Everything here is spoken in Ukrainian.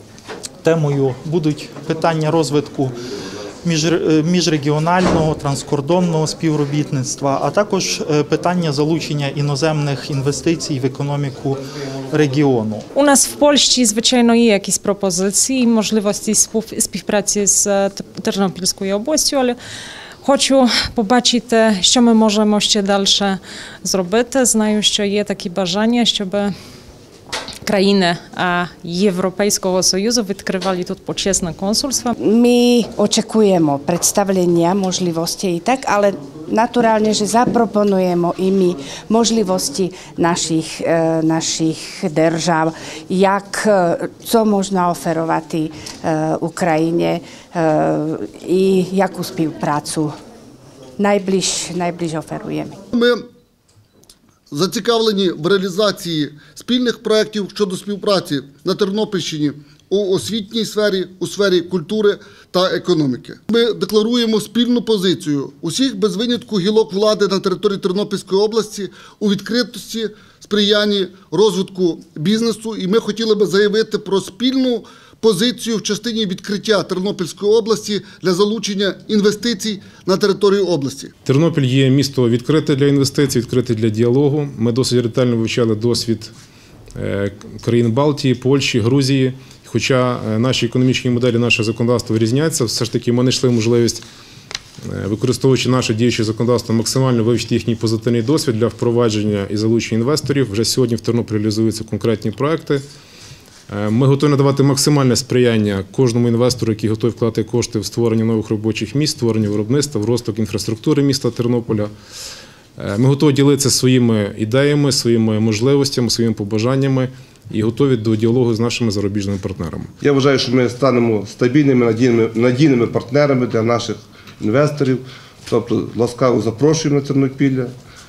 темою будуть питання розвитку міжрегіонального транскордонного співробітництва, а також е, питання залучення іноземних інвестицій в економіку регіону. У нас в Польщі, звичайно, є якісь пропозиції, можливості співпраці з е, Тернопільською областю, але хочу побачити, що ми можемо ще далі зробити. Знаю, що є такі бажання, щоб країни Європейського Союзу відкривали тут почесне консульство. Ми очікуємо представлення можливостей і так, але naturálne, že zaproponujemo imi možljivosti naših, e, naših držav, jak e, co možno oferovati e, Ukrajine i jaku spivpracu najbliž, najbliž oferujeme. Зацікавлені в реалізації спільних проєктів щодо співпраці на Тернопільщині у освітній сфері, у сфері культури та економіки. Ми декларуємо спільну позицію усіх без винятку гілок влади на території Тернопільської області у відкритості, сприянні розвитку бізнесу. І ми хотіли би заявити про спільну позицію в частині відкриття Тернопільської області для залучення інвестицій на територію області. Тернопіль є місто відкрите для інвестицій, відкрите для діалогу. Ми досить ретельно вивчали досвід е, країн Балтії, Польщі, Грузії. Хоча е, наші економічні моделі, наше законодавство різняться, все ж таки ми знайшли можливість, е, використовуючи наше діюче законодавство, максимально вивчити їхній позитивний досвід для впровадження і залучення інвесторів. Вже сьогодні в Тернополі реалізуються конкретні проекти. Е, Ми готові надавати максимальне сприяння кожному інвестору, який готовий вкладати кошти в створення нових робочих місць, створення виробництва, в розвиток інфраструктури міста Тернополя. Е, Ми готові ділитися своїми ідеями, своїми можливостями, своїми побажаннями і готові до діалогу з нашими зарубіжними партнерами. Я вважаю, що ми станемо стабільними надійними, надійними партнерами для наших інвесторів. Тобто ласкаво запрошуємо на Тернопілля,